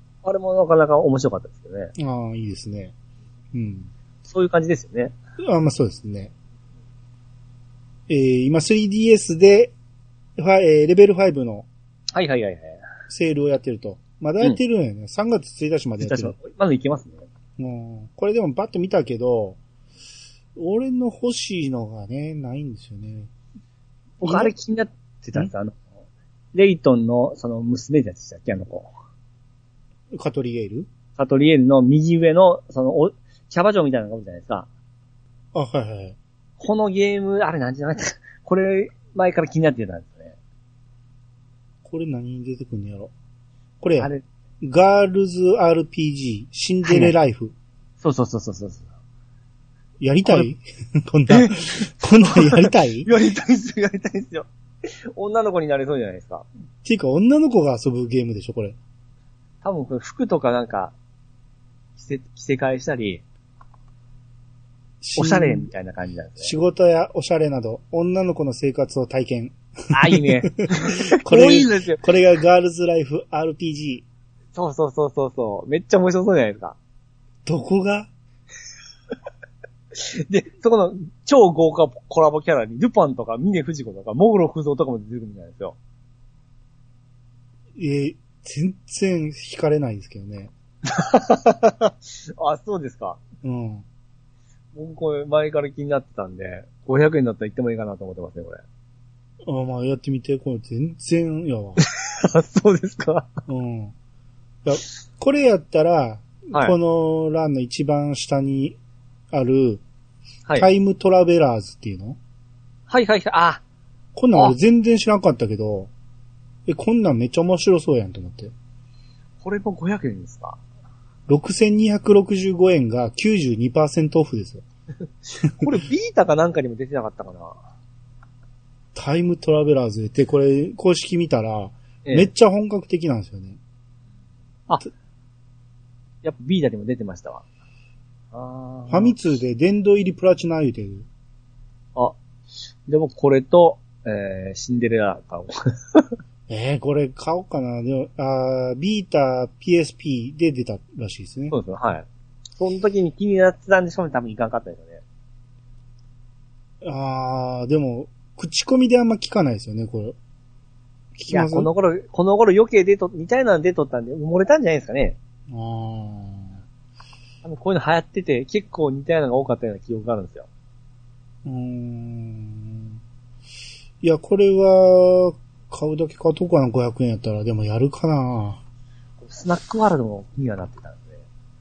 あれもなかなか面白かったですよね。ああ、いいですね。うん。そういう感じですよね。あまあそうですね。えー、今 3DS で、ファえーレベル5のはいはいはいはい。セールをやってると。まだやってるんやね。3月1日までやってる。まずいけますね。うん。これでもバッと見たけど、俺の欲しいのがね、ないんですよね。僕あれ気になってたんですあの、レイトンのその娘でしたっけあの子。カトリゲール？カトリエルの右上の、その、お、キャバ嬢みたいなのがおるじゃないですか。あ、はいはい。このゲーム、あれなんじゃないですか。これ、前から気になってたんですね。これ何に出てくんのやろ？これあ、れ、ガールズ RPG、シンデレライフ。そうそうそうそうそう。やりたい？こ んな、こんなんやりたい？っやりたいっすよ、やりたいっすよ。女の子になれそうじゃないですか。ていうか女の子が遊ぶゲームでしょ、これ。多分これ服とかなんか、着せ、着せ替えしたり、おしゃれみたいな感じなんです仕事やおしゃれなど、女の子の生活を体験。ね。あ、いいね。こ これいれいですよ。これがガールズライフ RPG。そうそうそうそうそう。めっちゃ面白そうじゃないですか。どこが？で、そこの超豪華コラボキャラに、ルパンとか、峰不二子とか、モグロ不蔵とかも出てくるみたいですよ。えー全然惹かれないですけどね。あ、そうですか。うん。僕これ前から気になってたんで、500円だったら行ってもいいかなと思ってますね、これ。あまあ、やってみて。これ全然や そうですか。うん。いや、これやったら、はいこの欄の一番下にある、はい。タイムトラベラーズっていうの？はいはいはい。あ、こんなん俺全然知らんかったけど、え、こんなんめっちゃ面白そうやんと思って。これも500円ですか？6265円が92%オフですよ。これビータかなんかにも出てなかったかな？タイムトラベラーズって、これ公式見たら、ええめっちゃ本格的なんですよね。やっぱビータにも出てましたわ。ファミ通で殿堂入りプラチナ言うてる。あ、でもこれと、えー、シンデレラ買おう。えー、これ買おうかな。でも、あービータ PSP で出たらしいですねそ。うですよ、はい。その時に気になってたんでしょうね、多分いかんかったですよね。あー、でも、口コミであんま聞かないですよね、これ。聞いや、きますこの頃、この頃余計出と、似たようなの出とったんで、漏れたんじゃないですかね。あー。あの、こういうの流行ってて、結構似たようなのが多かったような記憶があるんですよ。うーん。いや、これは、買うだけ買うとこかな、500円やったら。でもやるかなスナックワールドも気にはなってたんで。